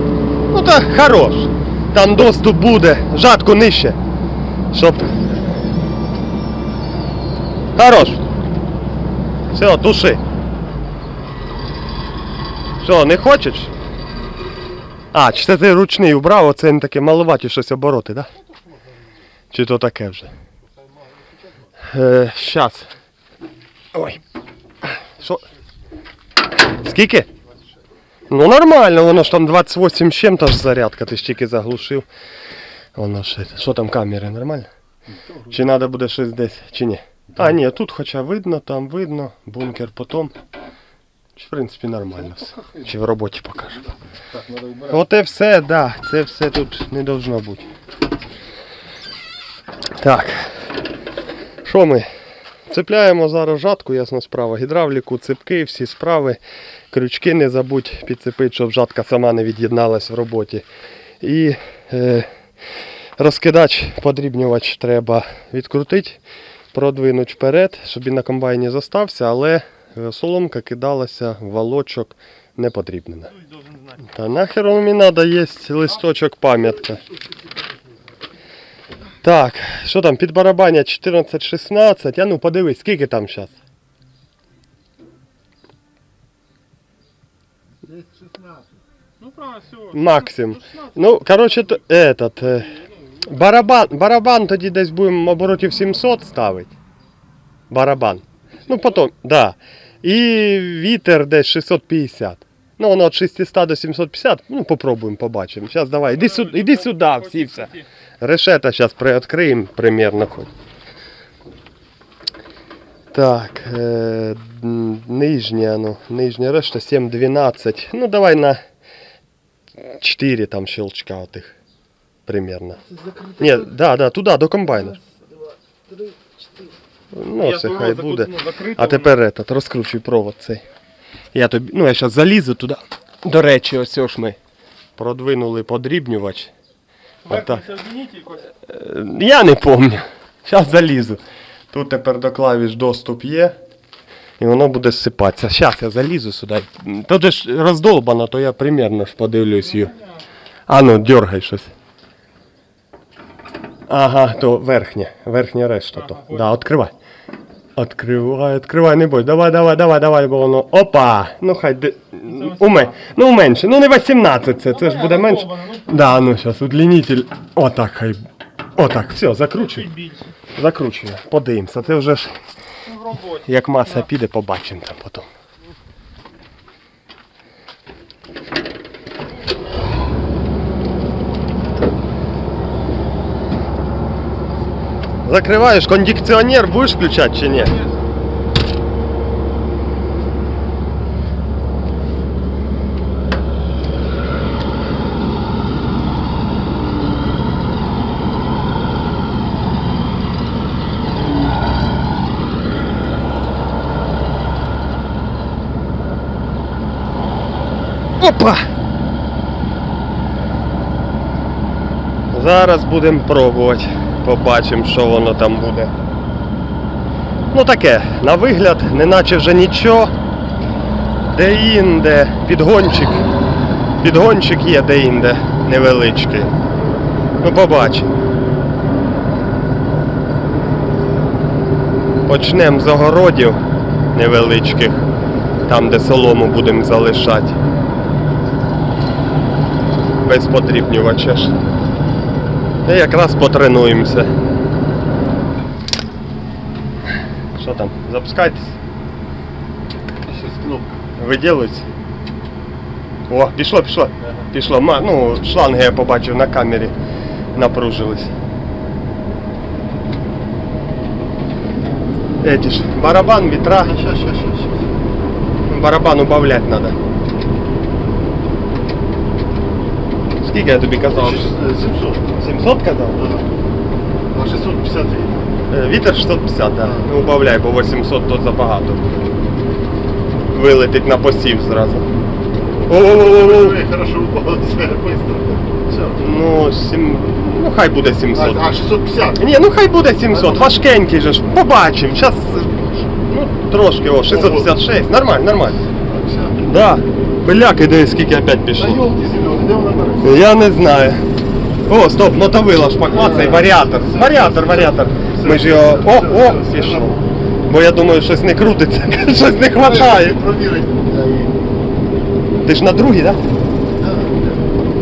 Ну так хорош. Там доступ буде. Жатку нижче. Щоб. Хорош. Все, туши. Що, не хочеш? А, чи це ти ручний убрав, оце не таке маловаті щось обороти, так? Да? Чи то таке вже? Е, щас. Ой. Що? Скільки? Ну нормально, воно ж там 28 з чим-то ж зарядка, ти ж тільки заглушив. Воно ще. Що там камери, нормально? Чи треба буде щось десь, чи ні? А, ні, тут хоча видно, там видно, бункер потім. В принципі, нормально все. Чи в роботі покажу. Так, треба вбирати. От і все, да, це все тут не должно бути. Так. Що ми? Цепляємо зараз жатку, ясна справа. Гідравліку, цепки, всі справи. Крючки не забудь підцепити, щоб жатка сама не від'єдналась в роботі. І е, розкидач, подрібнювач треба відкрутити, продвинути вперед, щоб він на комбайні застався, але соломка кидалася в валочок не потрібна. Та нахер мені надо, є листочок пам'ятка. Так, що там, під барабаня 14-16. А ну подивись, скільки там зараз? Десь 16. Ну правильно, все. Максим. Ну, короче, то, этот, е, барабан, барабан тоді десь будемо оборотів 700 ставити. Барабан. Ну, потім, да. І вітер десь 650. Ну, воно від 600 до 750. Ну, попробуємо, побачимо. Зараз давай, іди сюди, іди сюди, всі все. Решета зараз приоткриємо примерно хоч. Так, е, нижня, ну, нижня решта 7,12. Ну, давай на 4 там щелчка от их примерно. Нет, да, да, туда, до комбайна. Раз, два, три, четыре. Ну, це хай буде. А тепер этот, розкручуй провод цей. Я тобі, ну я зараз залізу туди. До речі, ось ж ми продвинули подрібнювач. Отак. Е, Я не пам'ятаю. Зараз залізу. Тут тепер до клавіш доступ є. І воно буде зсипатися. Зараз я залізу сюди. Тут ж роздолбано, то я примерно ж подивлюсь її. А ну, дергай щось. Ага, то верхня. Верхня решта то. Да, відкривай. Откривай, откривай, не бой. Давай, давай, давай, давай, бо воно. Опа! Ну хай де. Уме... Ну менше. Ну не 18 це, це ж буде менше. Да, ну зараз удлінитель. Отак хай. Отак, все, закручуй. більше. Закручує. Подивимося. Це вже ж як маса піде, побачимо там потім. Закриваєш кондиціонер, будеш включати чи ні? Опа! Зараз будемо пробувати. Побачимо, що воно там буде. Ну таке, на вигляд, неначе вже нічого. Де-інде, підгончик. Підгончик є де-інде, невеличкий. Ну побачимо. Почнемо з огородів невеличких, там де солому будемо залишати. Без подрібнювача ж. І якраз потренуємося. Що там? Запускайтесь. Виділиться. О, пішло, пішло. Пішло. Ну, шланги я побачив на камері, напружились. Эти ж. Барабан, ветра. Барабан убавлять надо. Скільки я тобі казав? 700. 700 казав? На 650 Е, Вітер 650, да. Ну, убавляй, бо 800 то забагато. Вилетить на посів зразу. О-о-о-о! Ой, Хорошо упало, все, быстро. Ну, сім... ну хай буде 700. А, 650. Ні, ну хай буде 700, важкенький же ж. Побачимо. Зараз, ну, трошки, о, 656. Нормально, нормально. Да. Бляки, дивись, скільки опять пішло. Я не знаю. О, стоп, мотовила ж поклацай, варіатор. Варіатор, варіатор. Ми ж його. О, о, пішло. Бо я думаю, щось не крутиться, щось не хватає. Проверить. Ти ж на другій, так?